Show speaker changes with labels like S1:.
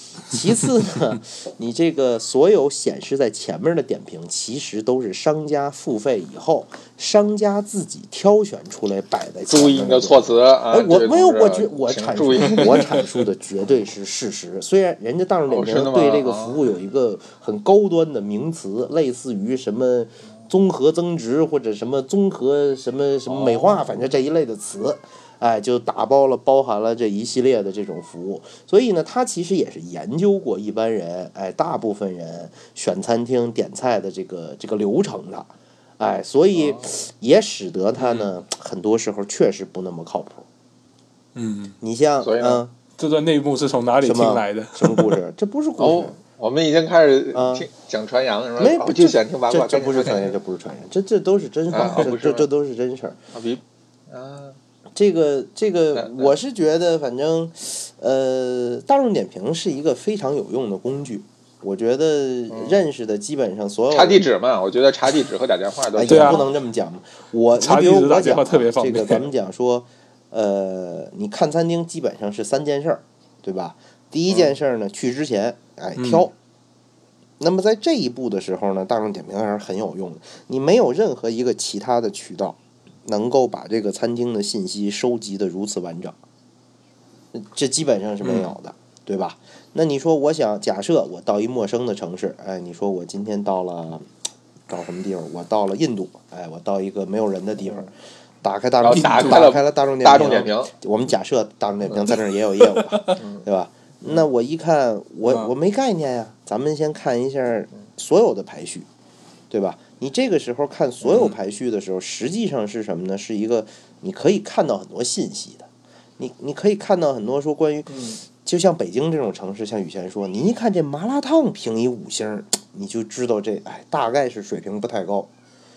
S1: 其次呢， 你这个所有显示在前面的点评，其实都是商家付费以后，商家自己挑选出来摆在前
S2: 注
S1: 面
S2: 意
S1: 的
S2: 你的措辞啊！
S1: 哎，我
S2: 这位
S1: 没有，
S2: 同志
S1: 我觉我
S2: 请
S1: 阐述
S2: 注意
S1: 我阐述的绝对是事实。虽然人家大众点
S2: 哦是的
S1: 评
S2: 吗
S1: 对这个服务有一个很高端的名词，类似于什么综合增值或者什么综合什么什么美
S2: 哦
S1: 化，反正这一类的词。哎，就打包了，包含了这一系列的这种服务，所以呢，它其实也是研究过一般人，哎，大部分人选餐厅点菜的这个这个流程的，哎，所
S2: 哦
S1: 以也使得它呢，
S2: 嗯
S1: 很多时候确实不那么靠谱。
S3: 嗯，
S1: 你像
S2: 所以
S1: 嗯
S2: 呢
S3: 这段内幕是从哪里
S1: 什
S3: 听
S1: 么
S3: 来的？
S1: 什么故事？这不是故
S2: 哦
S1: 事，，
S2: 我们已经开始
S1: 啊
S2: 听讲传扬了，
S1: 没
S2: 是吧？
S1: 不
S2: 我就喜欢听八
S1: 这
S2: 卦，
S1: 这
S2: 赶紧
S1: 不是
S2: 说
S1: 传言，这不是传言，这这都是真
S2: 啊
S1: 话，这
S2: 不是
S1: 这
S2: 吗
S1: 这都是真事儿。
S2: 啊比啊，
S1: 这个这
S2: 那
S1: 个，
S2: 那
S1: 我是觉得反正，呃，大众点评是一个非常有用的工具。我觉得
S2: 哦
S1: 认识的基本上所有
S2: 查地址嘛，我觉得查地址和打电话都
S1: 哎，
S3: 对
S1: 也
S3: 啊
S1: 不能这么讲。我你
S3: 查
S1: 比
S3: 地址
S1: 如
S3: 打
S1: 我
S3: 电
S1: 讲
S3: 话特别方
S1: 这个，
S3: 便
S1: 咱们讲说，呃，你看餐厅基本上是三件事儿，对吧？第一件事儿呢，去之前哎
S3: 嗯
S1: 挑。那么在这一步的时候呢，大众点评还是很有用的。你没有任何一个其他的渠道能够把这个餐厅的信息收集的如此完整，这基本上是没有的，对吧？那你说，我想假设我到一陌生的城市，哎，你说我今天到了到什么地方？我到了印度，哎，我到一个没有人的地方，打开大
S2: 然
S1: 众
S2: 后打
S3: 印度
S2: 开
S1: 打
S2: 了
S1: 开了大众点
S2: 大众点评，
S1: 我们假设大众点评在那儿也有业务吧，对吧？那我一看，我
S3: 嗯
S1: 我没概念呀、咱们先看一下所有的排序，对吧？你这个时候看所有排序的时候，实际上是什么呢？是一个你可以看到很多信息的，你你可以看到很多说关于，就像北京这种城市，像雨贤说，你一看这麻辣烫评以五星儿，你就知道这哎大概是水平不太高，